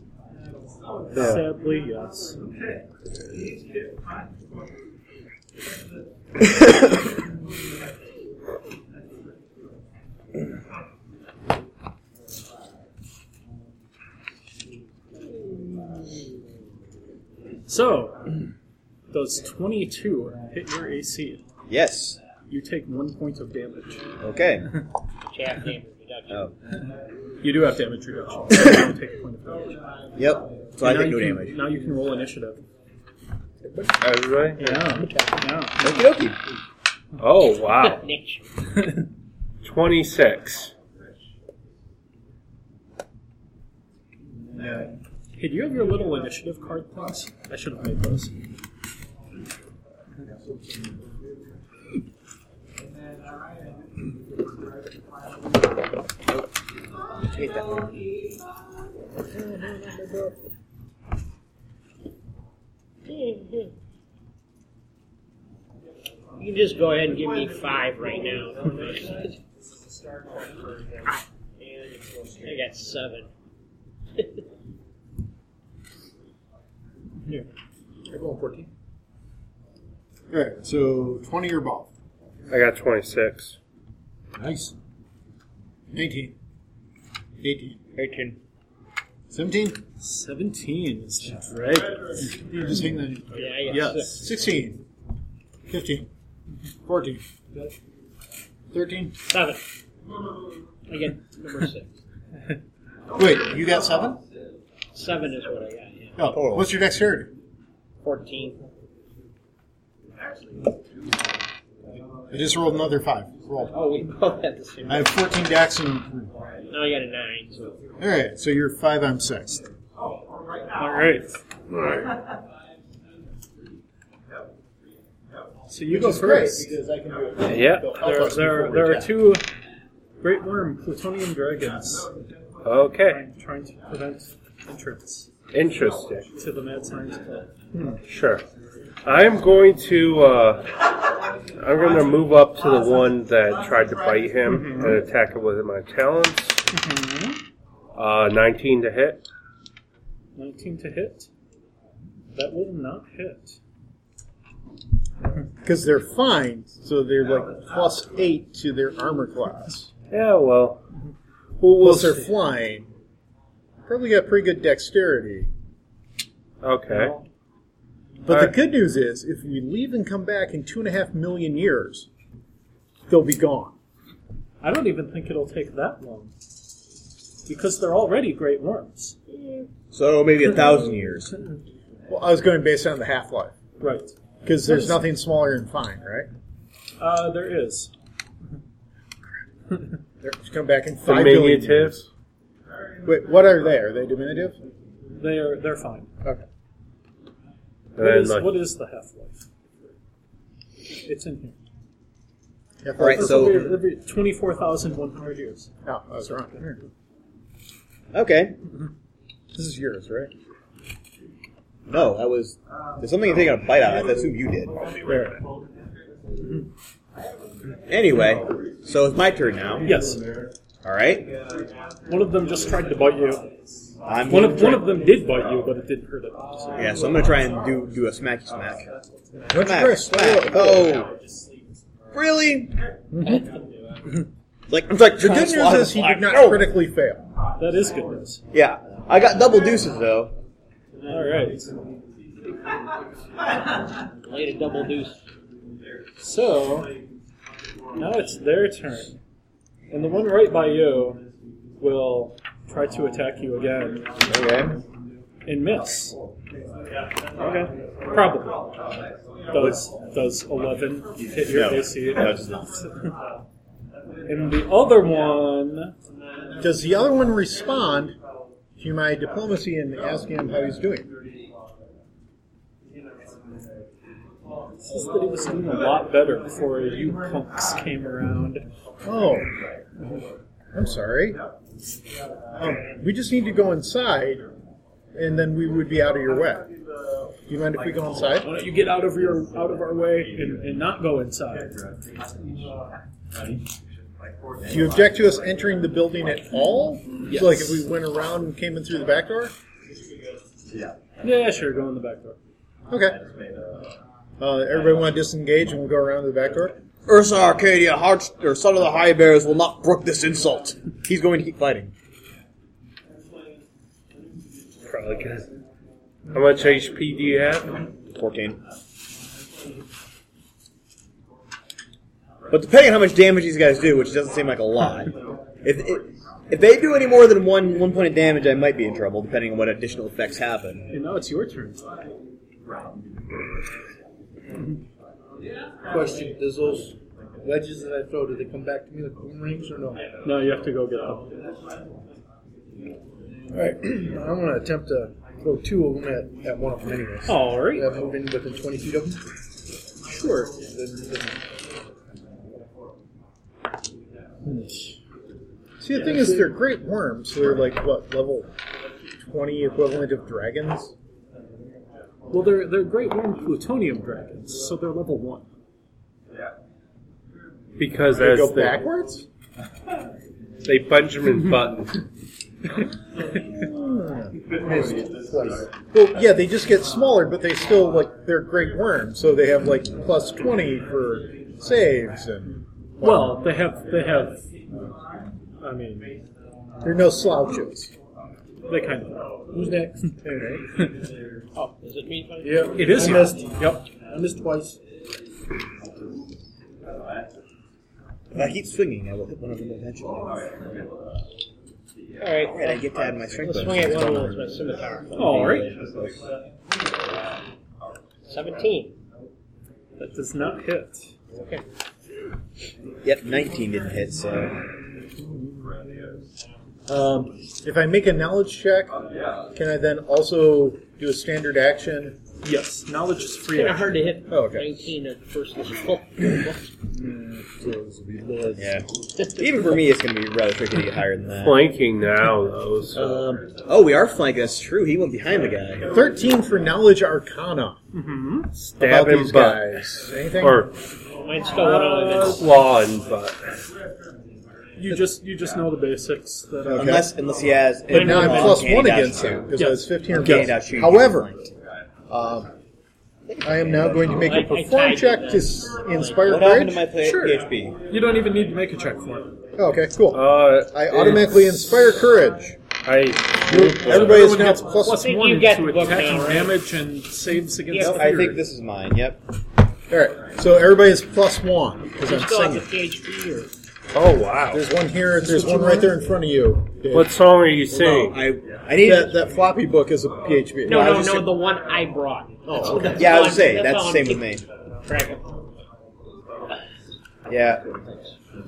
sadly, yes. So, does 22 hit your AC? yes. You take one point of damage. Okay. Chaff damage reduction. Oh. You do have damage reduction. so you don't take a point of damage. Yep. So I now take you no can- damage. Now you can roll initiative. Everybody? Yeah. yeah. Okie dokie. Oh wow, Niche. twenty six. Hey, do you have your little initiative card, please? I should have made those. Hate that one. You can just go ahead and give me five right now. I got seven. All right, so 20 or above. I got twenty six. Nice. 19. 18. 13. 17. 17 is the dragon. You just hang that. Yeah, I got six. Yes. 16. 15. 14. 13. Seven. I got number six. Wait, you got 7? Seven is what I got, yeah. Oh, what's your dexterity? 14. I just rolled another 5. Roll. Oh, we both had the same. I have 14 dax and. Now I got a nine, so. Alright, so you're 5, I'm 6. All right. So you go first. because I can do it. Yeah. There, there, there are two great worm plutonium dragons Okay. trying, trying to prevent entrance Interesting. to the mad science club. Sure. I'm going to uh, I'm going to move up to the one that tried to bite him Mm-hmm. and attack it with my talons. Mm-hmm. Uh, 19 to hit. 19 to hit. That will not hit. Because they're fine, so they're like plus 8 to their armor class. Yeah, well, we'll, we'll Plus they're see. flying. Probably got pretty good dexterity. Okay. But the Alright. good news is, if we leave and come back in two and a half million years, they'll be gone. I don't even think it'll take that long. Because they're already great worms. So maybe a thousand years. Well, I was going based on the half life Right. because there's nothing smaller than fine, right? Uh, there is. They're to come back in five billion Diminutive. years. Wait, what are they? Are they diminutive? They're they're fine. Okay. And What then, is, Uh, Uh, like, what is the half life? It's in here. Yeah, All right, that's- so- twenty four thousand one hundred years. Oh, I was wrong. Okay. This is yours, right? No, that was. There's something taking a bite out of. That's who you did. There. Anyway, so it's my turn now. Yes, All right. one of them just tried to bite you. I'm One gonna of try- one of them did bite you, but it didn't hurt it. Yeah, so I'm gonna try and do do a smacky smack. Don't you Smack, press smack. Oh, really? like I'm like The good news is he did not critically fail. That is good news. Yeah, I got double deuces though. All right. Laid a double deuce. So now it's their turn, and the one right by you will try to attack you again Okay. and miss. Okay. Probably. Does does eleven hit your No. AC? No, it does not. And the other one, Does the other one respond to my diplomacy and asking him how he's doing? says that he was doing a lot better before you punks came around. Oh, I'm sorry. Um, we just need to go inside, and then we would be out of your way. Do you mind if we go inside? Why don't you get out of your out of our way and, and not go inside? Do you object to us entering the building at all? Like if we went around and came in through the back door? Yeah, sure, go in the back door. Okay. Uh, everybody want to disengage and we'll go around to the back door? Ursa Arcadia, heart, or son of the High Bears, will not brook this insult. He's going to keep fighting. Probably good. How much HP do you have? Fourteen. But depending on how much damage these guys do, which doesn't seem like a lot, if if they do any more than one one point of damage, I might be in trouble. Depending on what additional effects happen. And now it's your turn. Question: Does those wedges that I throw, do they come back to me like boomerangs or no? All No, you have to go get them. right, I'm gonna attempt to throw two of them at, at one of them anyways. All right. Did I move in within 20 feet of them? Sure. Then- then- See, the thing is, they're great worms. They're like, what, level 20 equivalent of dragons? Well, they're they're great worm plutonium dragons, so they're level one. Because They that's go the, backwards? they Benjamin Button. Missed twice. Well, yeah, they just get smaller, but they still, like, they're great worms. So they have, like, plus 20 for saves, and Well, they have they have. I mean, they're no slouches. they kind of. Who's next? Oh, is it me? Tony? Yeah, It is I you. missed. Yep. I missed twice. If I keep swinging, I will hit one of them eventually. All right. And I get to add my strength. Let's bonus. swing at one of them with my scimitar. All right. Seventeen. That does not hit. Okay. Yep, 19 didn't hit, so. Um, if I make a knowledge check, can I then also do a standard action? Yes, knowledge is free. Kind of action. hard to hit. Oh, okay. Nineteen at first level. Yeah. Even for me, it's going to be rather tricky to get higher than that. Flanking now, though. Uh, So. Um, oh, we are flanking. That's true. He went behind the guy. 13 for knowledge arcana about Stab these and butt. guys. Anything? Or Mine's still one of them. claw and butt. You just you just know the basics. That uh, Okay. Unless unless he has. But now I'm Oh, plus uncanny one dash against shoot. him because Yeah. I was 15 or Uncanny plus. dash shoot. However, um, I am now going to make I- a I perform tied check you to s- inspire What happened to my courage. play- Sure. PHP? you don't even need to make a check for it. Oh, okay, cool. Uh, I automatically it's- inspire courage. I. Everybody is Everyone now gets plus. plus You one to get attack the book and now, right? damage and saves against. Yeah, fear. I think this is mine. Yep. All right, so everybody is plus one because You I'm still have the singing. PHP or? Oh wow! There's one here. There's one right there in front of you. Dave. What song are you No, singing? I I need. that, that floppy book is a PHP. No, I was no, no, just saying- the one I brought. Oh, okay. yeah, I was saying that's the same with me. Dragon. Yeah.